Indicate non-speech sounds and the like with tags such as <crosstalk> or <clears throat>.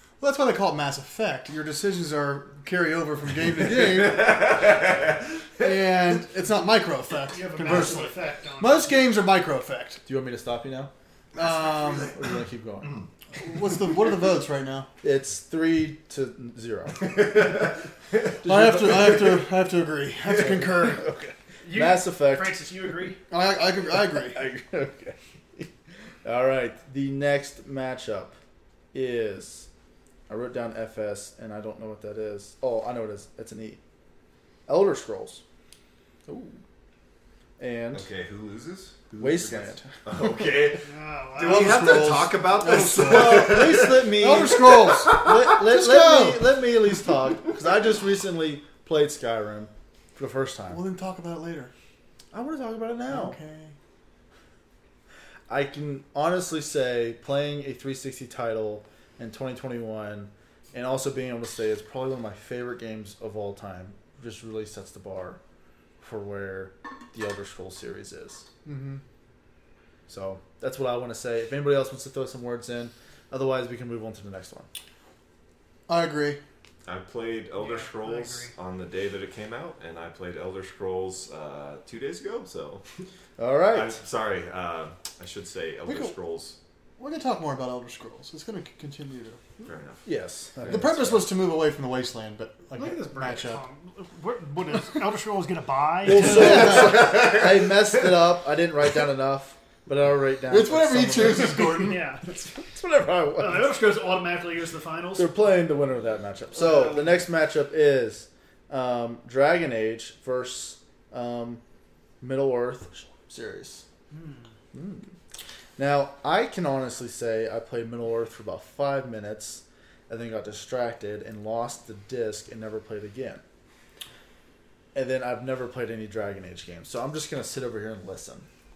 that's why they call it Mass Effect. Your decisions are carry over from game to game, and it's not micro effect. You have a massive Conversely, effect on most games are micro effect. Do you want me to stop you now, Um, or do you want to keep going? what's the what are the votes right now? <clears throat> It's three to zero. I have to I have to I have to agree. I have to concur. <laughs> you, Mass Effect. Francis, you agree? I I, agree- I agree. <laughs> okay. All right. The next matchup is. I wrote down FS and I don't know what that is. Oh, I know what it is. It's an E. Elder Scrolls. Ooh. And <laughs> Okay, who loses? Wasteland. <laughs> Okay. Oh, wow. Do we have to Scrolls. talk about <laughs> this? Well, at least let me. Elder Scrolls. <laughs> let, let, Just let go. me let me at least talk because I just recently played Skyrim for the first We'll time. then talk about it later. I want to talk about it now. Okay. I can honestly say playing a 360 title in 2021 and also being able to say it's probably one of my favorite games of all time. Just really sets the bar for where the Elder Scrolls series is. Mm-hmm. So that's what I want to say. If anybody else wants to throw some words in, otherwise we can move on to the next one. I agree. I played Elder Yeah, I Scrolls agree. on the day that it came out, and I played Elder Scrolls uh, two days ago. So All right. I'm sorry. Uh, I should say Elder cool. Scrolls. We're gonna talk more about Elder Scrolls. It's gonna c- continue to. Fair enough. yes. The purpose was to move away from the wasteland, but like Look at this branch. matchup. What, what is Elder Scrolls gonna buy? <laughs> Well, so- I messed it up. I didn't write down enough, but I'll write down. It's whatever you some of it. choose, <laughs> Gordon. yeah, It's whatever I uh, want. Elder Scrolls automatically goes to the finals. They're playing the winner of that matchup. So the next matchup is um, Dragon Age versus um, Middle Earth series. Hmm. Now I can honestly say I played Middle Earth for about five minutes, and then got distracted and lost the disc and never played again. And then I've never played any Dragon Age games, so I'm just gonna sit over here and listen.